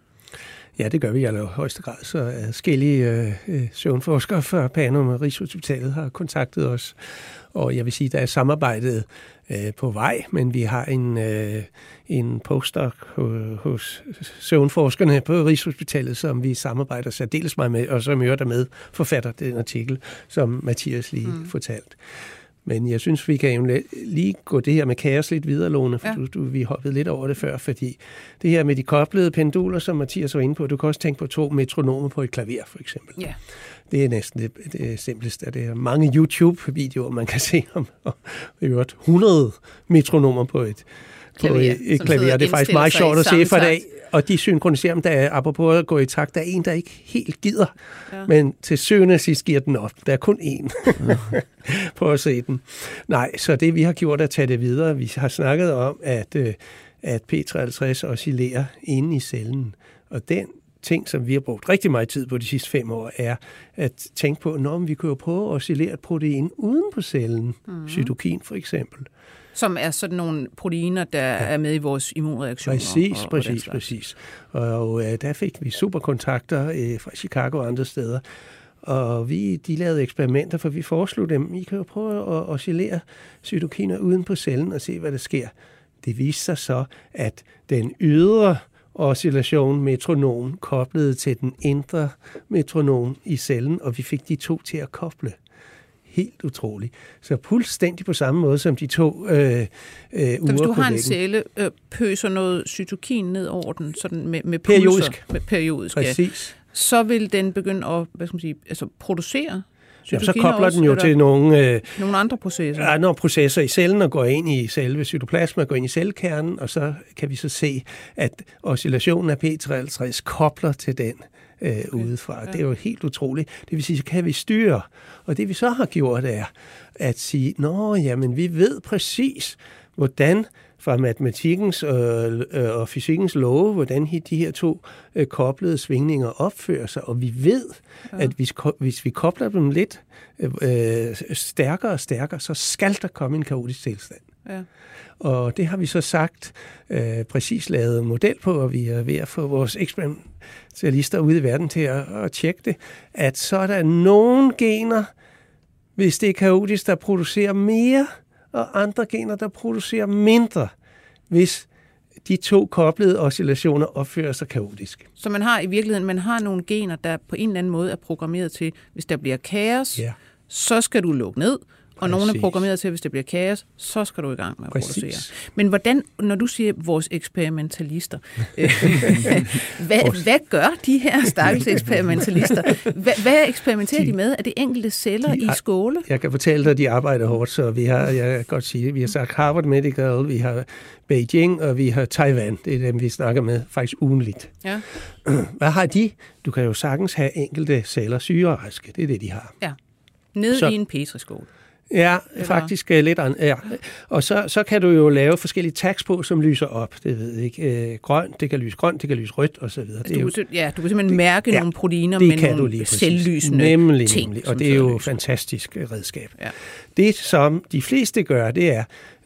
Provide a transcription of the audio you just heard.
Ja, det gør vi i allerhøjeste grad. Så forskellige øh, øh, søvnforskere fra Panum og Rigshospitalet har kontaktet os. Og jeg vil sige, der er samarbejdet øh, på vej, men vi har en, øh, en postdoc hos, søvnforskerne på Rigshospitalet, som vi samarbejder særdeles meget med, og som hører der med forfatter den artikel, som Mathias lige mm. fortalt. Men jeg synes, vi kan lige gå det her med kaos lidt videre, Lone, for ja. du, du, vi hoppede lidt over det før, fordi det her med de koblede penduler, som Mathias var inde på, du kan også tænke på to metronomer på et klaver, for eksempel. Ja. Det er næsten det, det simpleste. Det er mange YouTube-videoer, man kan se om, vi har 100 metronomer på et, klaver, på et, et klaver. Det er faktisk meget sjovt at se for dag. Og de synkroniserer dem, der er, apropos at gå i takt, der er en, der ikke helt gider. Ja. Men til syvende sidst giver den op. Der er kun én på at se den. Nej, så det vi har gjort er at tage det videre. Vi har snakket om, at, øh, at P53 oscillerer inde i cellen. Og den ting, som vi har brugt rigtig meget tid på de sidste fem år, er at tænke på, når vi kan jo prøve at oscillere et protein uden på cellen, mm. cytokin for eksempel. Som er sådan nogle proteiner, der ja. er med i vores immunreaktioner. Præcis, og, præcis, og præcis. Og, øh, der fik vi super kontakter øh, fra Chicago og andre steder. Og vi, de lavede eksperimenter, for vi foreslog dem, I kan jo prøve at oscillere cytokiner uden på cellen og se, hvad der sker. Det viste sig så, at den ydre oscillation metronom koblede til den indre metronom i cellen, og vi fik de to til at koble. Helt utroligt. Så fuldstændig på samme måde som de to øh, øh, uger hvis du har en celle, øh, pøser noget cytokin ned over den sådan med, med pulser, periodisk. Med periodisk, Præcis. Ja. Så vil den begynde at hvad skal man sige, altså producere Ja, så kobler også, den jo til nogle, øh, nogle andre processer. Andre processer i cellen og går ind i selve cytoplasma, går ind i cellekernen, og så kan vi så se, at oscillationen af P53 kobler til den øh, udefra. Ja. Det er jo helt utroligt. Det vil sige, så kan vi styre. Og det vi så har gjort er at sige, nå, jamen vi ved præcis, hvordan fra matematikkens øh, øh, og fysikkens love, hvordan de her to øh, koblede svingninger opfører sig, og vi ved, ja. at hvis, hvis vi kobler dem lidt øh, stærkere og stærkere, så skal der komme en kaotisk tilstand. Ja. Og det har vi så sagt øh, præcis lavet model på, og vi er ved at få vores eksperimentalister ude i verden til at, at tjekke det, at så er der nogle gener, hvis det er kaotisk, der producerer mere, og andre gener, der producerer mindre, hvis de to koblede oscillationer opfører sig kaotisk. Så man har i virkeligheden man har nogle gener, der på en eller anden måde er programmeret til, hvis der bliver kaos, ja. så skal du lukke ned, og nogen er programmeret til, at hvis det bliver kaos, så skal du i gang med at Præcis. producere. Men hvordan, når du siger vores eksperimentalister, hvad, hvad gør de her stakkels eksperimentalister? Hvad, hvad eksperimenterer de, de med? Er det enkelte celler de, i skåle? Jeg kan fortælle dig, at de arbejder hårdt, så vi har, jeg kan godt sige vi har sagt Harvard Medical, vi har Beijing, og vi har Taiwan. Det er dem, vi snakker med faktisk ugenligt. Ja. Hvad har de? Du kan jo sagtens have enkelte celler syreraske. Det er det, de har. Ja. Nede så, i en petriskål. Ja, Eller? faktisk uh, lidt andet. Ja. Og så, så kan du jo lave forskellige tags på, som lyser op. Det ved jeg ikke. Uh, grøn, det kan lyse grønt, det kan lyse rødt osv. Altså, det du, jo, ja, du kan simpelthen mærke ja, nogle proteiner med kan nogle selvlysende nemlig, ting. Nemlig, og det er jo et fantastisk redskab. Ja. Det, som de fleste gør, det er,